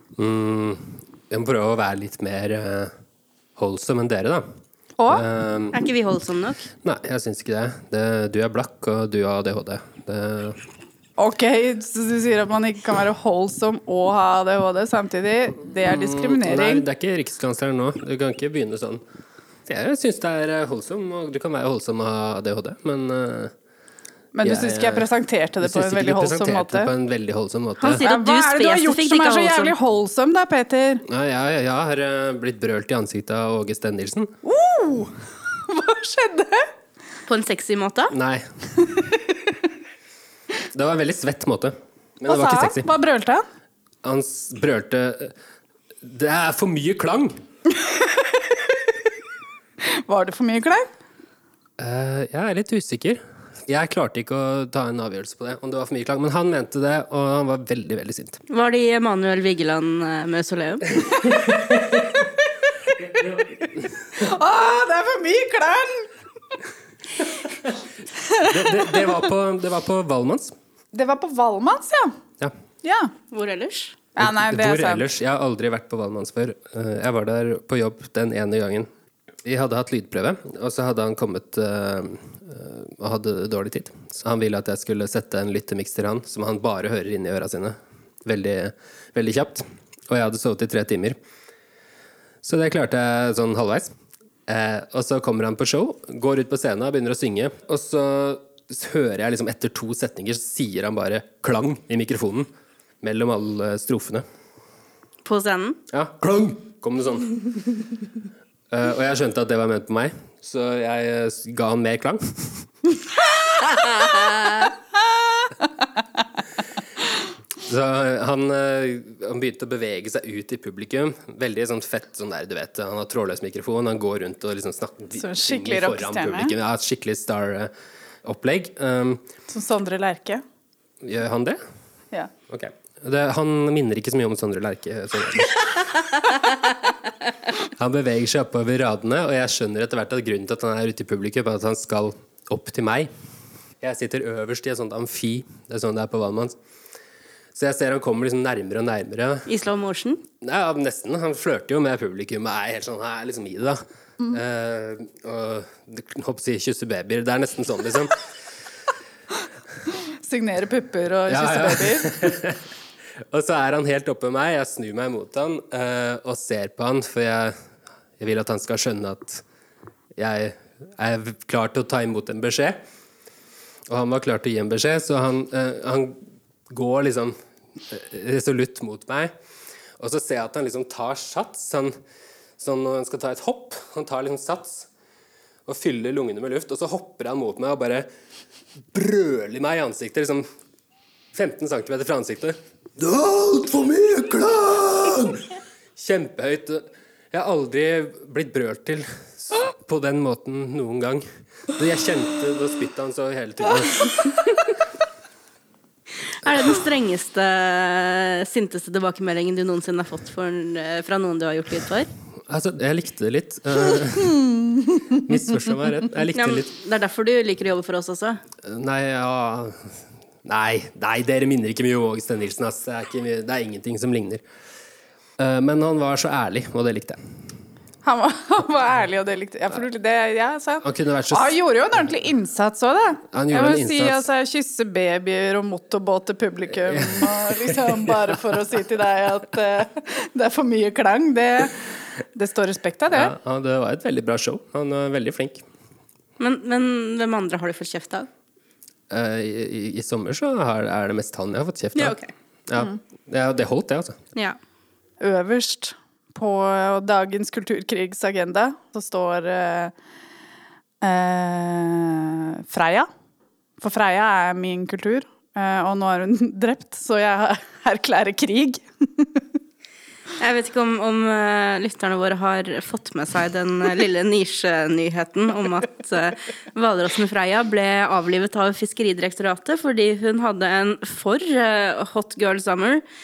Mm, jeg må prøve å være litt mer uh, holdsom enn dere, da. Og Um, Er ikke vi holdsomme nok? nei, jeg syns ikke det. det. Du er blakk, og du har ADHD. Det, Ok, så du sier at man ikke kan være holdsom og ha ADHD samtidig. Det er diskriminering nei, det er ikke rikskansleren nå. Du kan ikke begynne sånn. Jeg syns det er eh, holdsom, og du kan være holdsom og ha ADHD, men uh, Men du syns ikke jeg presenterte det på en veldig holdsom måte? det på en veldig holdsom måte. Han sier at du hva er det du har gjort som er så jævlig holdsom. da, Peter? Ja, jeg, jeg har eh, blitt brølt i ansiktet av Åge Stenilsen. Hva skjedde? På en sexy måte? Nei. Det var en veldig svett måte. Men Hva det var sa ikke han? sexy. Hva brølte han? Han s- brølte Det er for mye klang! Var det for mye klang? Eh, jeg er litt usikker. Jeg klarte ikke å ta en avgjørelse på det, om det var for mye klang. Men han mente det, og han var veldig, veldig sint. Var det i Emanuel Vigeland eh, Mausoleum? Å, det er for mye klang! Det, det, det, var, på, det var på Valmanns. Det var på Valmanns, ja. Ja. Ja, Hvor ellers? ja nei, det er Hvor sant. ellers? Jeg har aldri vært på Valmanns før. Eh, Jeg var der på jobb den ene gangen. Vi hadde hatt lydprøve, og så hadde han kommet eh, eh, og hadde dårlig tid. Så han ville at jeg skulle sette en lyttemiks til han, som han bare hører inni øra sine. Veldig, veldig kjapt. Og jeg hadde sovet i tre timer. Så det klarte jeg sånn halvveis. Eh, og så kommer han på show, går ut på scenen og begynner å synge. Og så hører jeg liksom etter to setninger, så sier han bare klang i mikrofonen mellom alle strofene. På scenen. Ja, klang! Kom det sånn. Eh, og jeg skjønte at det var ment på meg, så jeg eh, ga han mer klang. Så han, eh, han begynte å bevege seg ut i publikum. Veldig sånn fett sånn der, du vet. Han har trådløs mikrofon, han går rundt og liksom snakker Så skikkelig foran rockestjerne. Ja, skikkelig star-opplegg. Um, Som Sondre Lerche. gjør han det? Ja. Ok. Det, han minner ikke så mye om Sondre Lerche. Han beveger seg oppover radene, og jeg skjønner etter hvert at grunnen til at han er ute i publikum, er at han skal opp til meg. Jeg sitter øverst i et sånt amfi. Det er sånn det er på Valmanns. Så jeg ser han kommer liksom nærmere og nærmere. I slow motion. Ja, nesten. Han flørter jo med publikum og er helt sånn her, liksom i det, da. Eh, og håper å si kysse babyer. Det er nesten sånn, liksom. Signere pupper og kysse ja. babyer. Og så er han helt oppe med meg. Jeg snur meg mot han uh, og ser på han, for jeg, jeg vil at han skal skjønne at jeg er klar til å ta imot en beskjed. Og han var klar til å gi en beskjed, så han, uh, han går liksom eh, resolutt mot meg. Og så ser jeg at han liksom tar sats, han, sånn når han skal ta et hopp. Han tar liksom sats og fyller lungene med luft, og så hopper han mot meg og bare brøler meg i ansiktet. liksom 15 cm fra ansiktet. Det er altfor mye klang! Kjempehøyt. Jeg har aldri blitt brølt til på den måten noen gang. Jeg kjente Da spyttet han så hele tiden. Er det den strengeste, sinteste tilbakemeldingen du noensinne har fått for, eh, fra noen du har gjort lyd for? Altså, jeg likte det litt. Uh, Misforstå meg rett. Jeg likte Ja, litt. det er derfor du liker å jobbe for oss også. Nei, ja Nei, nei, dere minner ikke mye om August Nilsen. Altså. Det, er ikke, det er ingenting som ligner. Uh, men han var så ærlig, og det likte jeg. Han var, han var ærlig, og det likte jeg. For det, ja. Han kunne vært så Han gjorde jo en ordentlig innsats òg, da. Han jeg gjorde må en si altså, Kysse babyer og motorbåt til publikum, og liksom bare for å si til deg at uh, det er for mye klang. Det, det står respekt av det. ja, Det var et veldig bra show. Han var veldig flink. Men, men hvem andre har du fått kjeft av? Uh, i, i, I sommer så har, er det mest han jeg har fått kjeft av. Ja, okay. Ja, det, det holdt, det, altså. Ja. Øverst på dagens kulturkrigs agenda så står eh, eh, Freia. For Freia er min kultur, eh, og nå er hun drept, så jeg erklærer krig. Jeg vet ikke om, om eh, lytterne våre har fått med seg den lille nisjenyheten om at uh, Freya Freia ble avlivet av Fiskeridirektoratet fordi hun hadde en for uh, hot girl summer.